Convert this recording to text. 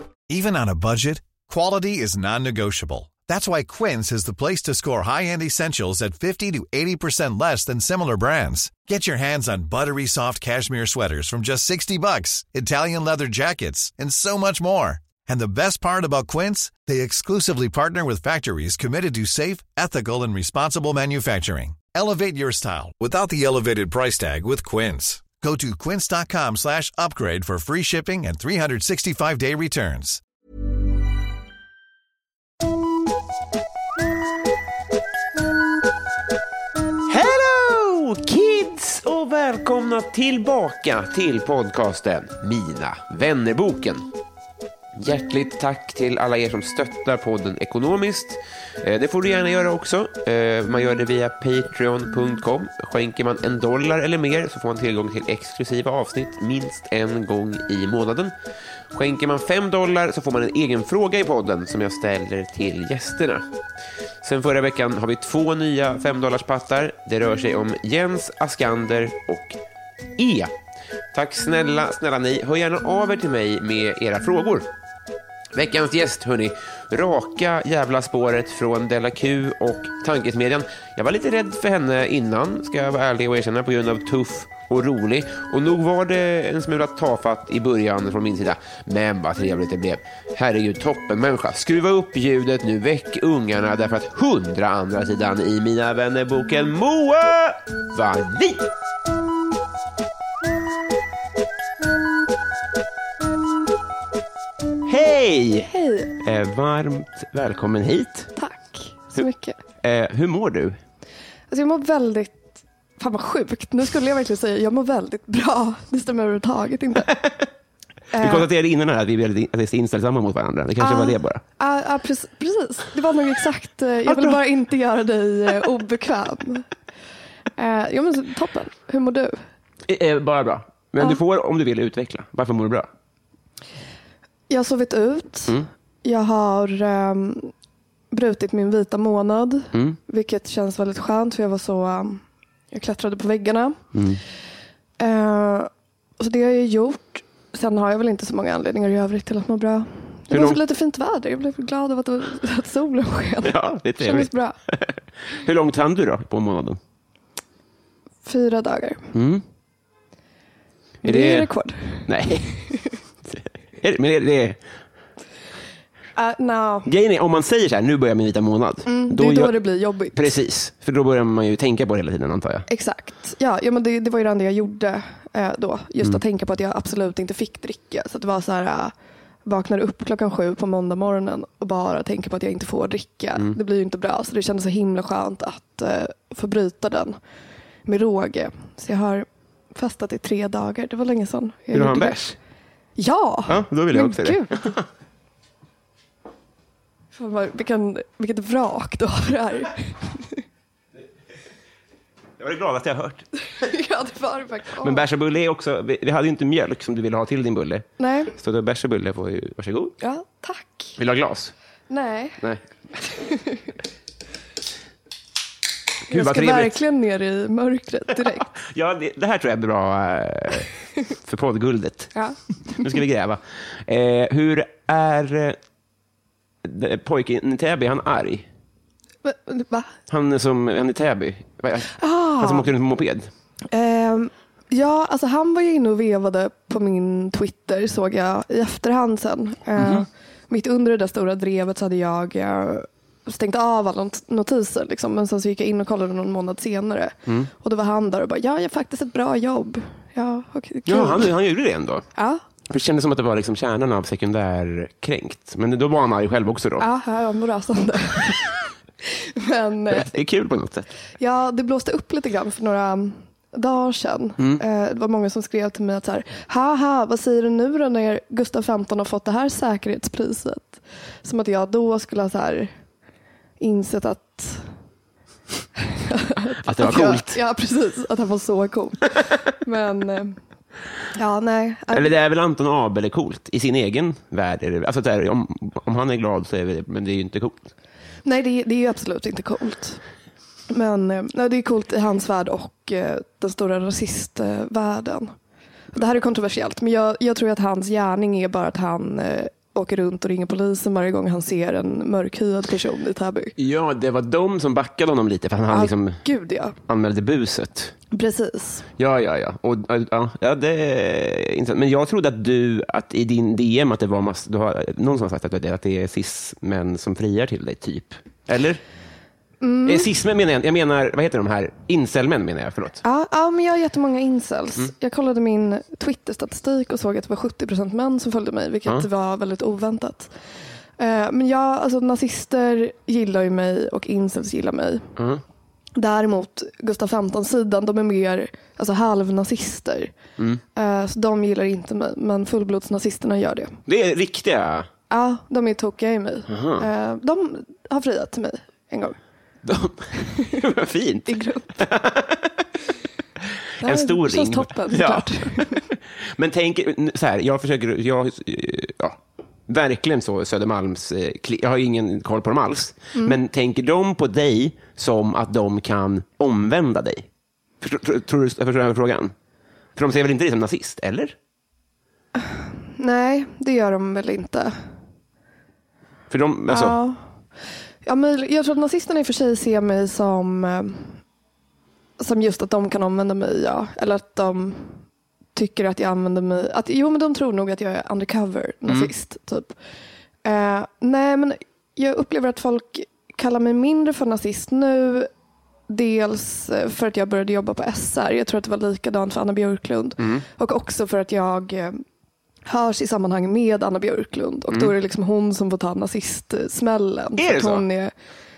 Even on a budget, quality is non-negotiable. That's why Quince is the place to score high-end essentials at 50 to 80% less than similar brands. Get your hands on buttery soft cashmere sweaters from just 60 bucks, Italian leather jackets, and so much more. And the best part about Quince, they exclusively partner with factories committed to safe, ethical, and responsible manufacturing. Elevate your style without the elevated price tag with Quince. Go to quince.com slash upgrade for free shipping and 365-day returns. Hello kids och välkomna tillbaka till podcasten Mina vännerboken. Hjärtligt tack till alla er som stöttar podden ekonomiskt. Eh, Det får du gärna göra också. Eh, Man gör det via patreon.com. Skänker man en dollar eller mer så får man tillgång till exklusiva avsnitt minst en gång i månaden. Skänker man fem dollar så får man en egen fråga i podden som jag ställer till gästerna. Sen förra veckan har vi två nya femdollarspattar. Det rör sig om Jens Askander och E. Tack snälla, snälla ni. Hör gärna av er till mig med era frågor. Veckans gäst, hörni. Raka jävla spåret från Della Q och Tankesmedjan. Jag var lite rädd för henne innan, ska jag vara ärlig och erkänna, på grund av tuff och rolig. Och nog var det en smula tafatt i början från min sida. Men vad trevligt det blev. Herregud, toppen människa. Skruva upp ljudet nu, väck ungarna, därför att hundra andra sidan i Mina vänner-boken Moa Wallin. Hej! Hej, Eh, varmt välkommen hit. tack så mycket. Eh, hur mår du? Alltså jag mår väldigt, fan vad sjukt, nu skulle jag verkligen säga jag mår väldigt bra. Det stämmer överhuvudtaget inte. Vi konstaterade innan här att vi är väldigt att vi är inställsamma mot varandra. Det kanske Ah. var det bara. Eh. Ja, ja, precis, precis. Det var nog exakt, eh, jag vill bara inte göra dig eh, obekväm. Eh, Jo men så- toppen, hur mår du? Eh, eh, bara bra. Men Ja. du får om du vill utveckla. Varför mår du bra? Jag har sovit ut, Mm. jag har ehm, brutit min vita månad, Mm. vilket känns väldigt skönt för jag var så, ehm, jag klättrade på väggarna. Mm. Eh, så det har jag gjort. Sen har jag väl inte så många anledningar i övrigt till att må bra. Hur Det var så lång- lite fint väder. Jag blev glad av att, det var- att solen sken. Ja, det är Det kändes trevligt. bra. Hur långt hann du då på månaden? Fyra dagar. Är Är det... det- är rekord. Nej. Är det- Men det, det, är- Uh, no. grejen är, om man säger så här, nu börjar min vita månad. mm, det är då gör- det blir jobbigt. Precis, för då börjar man ju tänka på det hela tiden antar jag. Exakt. Ja, ja men det, det var ju det enda jag gjorde eh, då. Just Mm. att tänka på att jag absolut inte fick dricka. Så att det var så här, eh, vaknade upp klockan sju på måndag morgonen och bara tänker på att jag inte får dricka. Mm. Det blir ju inte bra. Så det kändes så himla skönt att eh, få bryta den med råge. Så jag har festat i tre dagar. Det var länge sedan. jag Vill du ha en gjorde det. bärs? Ja! Ja, då vill jag Men också det. gud. Fan vad, vilken, vilket vrak du har här. Jag var glad att jag har hört. ja, det var det faktiskt. Men bärs och bulle är också, vi, vi hade ju inte mjölk som du ville ha till din bulle. Nej. Så då bärs och bulle får ju, varsågod. Ja, tack. Vill du ha glas? Nej. Nej. Gud jag vad ska trevligt. verkligen ner i mörkret direkt. Ja, det, det här tror jag är bra eh, för poddguldet. Ja. Nu ska vi gräva. Eh, hur är eh, det- pojken i Täby? Han arg? Men, Va? Ah! Han är som, han i Täby? Vad är- Han som åkte runt på moped? Ehm, ja, alltså han var ju inne och vevade på min Twitter såg jag i efterhand sen. Ehm, Mhm. Mitt under det där stora drevet så hade jag eh, stängt av alla not- notiser. Liksom. Men sen så gick jag in och kollade någon månad senare. Mm. Och då var han där och bara, jag gör faktiskt ett bra jobb. Ja, okej. kul. Ja, han, han gjorde det ändå. ja, För det kändes som att det var liksom kärnan av sekundärkränkt. Men då var han arg själv också. Då. ja, här var morasande. Men eh, Det är kul på något sätt. Ja, det blåste upp lite grann för några dagar sedan. Mm. Eh, det var många som skrev till mig att så här, haha, vad säger du nu då när Gustav 15 har fått det här säkerhetspriset? Som att jag då skulle ha så här insett att Att det var Ja, coolt. Ja, precis. Att han var så cool. Men eh, ja, nej. Eller det är väl Anton Abel är coolt i sin egen värld. Är det, alltså, så här, om, om han är glad så är det, men det är ju inte coolt. Nej, det, det är ju absolut inte coolt. Men eh, nej, det är coolt i hans värld och eh, den stora rasistvärlden. Det här är kontroversiellt, men jag, jag tror att hans gärning är bara att han eh, åker runt och ringer polisen varje gång han ser en mörkhyad person i Täby. Ja, det var de som backade honom lite för att han Ah, liksom Gud ja, anmälde buset. precis. Ja, ja, ja. Och, ja, ja det är intressant. Men jag trodde att du, att i din DM, att det var mass, du har, någon som har sagt att det, att det är cis-män som friar till dig, typ. Eller? Eh, Cis-män menar jag, jag menar, vad heter de här, incel-män menar jag, förlåt. Ja, ja, men jag har jättemånga incels. Mm. Jag kollade min Twitter-statistik och såg att det var 70% män som följde mig, vilket var väldigt oväntat. Eh, Men jag, alltså nazister gillar ju mig och incels gillar mig. Mm. Däremot Gustav 15-sidan, de är mer alltså, halvnazister. Mm. Eh, Så de gillar inte mig, men fullblodsnazisterna gör det. Det är riktiga, Ja, de är tokiga i mig. Eh, De har friat till mig en gång. de, vad fint. I grupp. En stor Det känns ring. toppen Ja. såklart. Men tänk, så här, jag försöker, jag, ja, verkligen så Södermalms, eh, kli- jag har ju ingen koll på dem alls, Mm. men tänker de på dig som att de kan omvända dig? Förstår, tror- tror du, förstår du den frågan? För de ser väl inte dig som nazist, eller? Nej, det gör de väl inte. För de, alltså, Ja. Ja, men jag tror att nazisterna i och för sig ser mig som, eh, som just att de kan använda mig. Ja. Eller att de tycker att jag använder mig. Att, jo, men de tror nog att jag är undercover nazist. Typ. Eh, nej, men jag upplever att folk kallar mig mindre för nazist nu. Dels eh, för att jag började jobba på SR. Jag tror att det var likadant för Anna Björklund. Mm. Och också för att jag eh, hörs i sammanhang med Anna Björklund. Och då är det liksom hon som får ta nazistsmällen. Mm. Är För det att så? Hon, är,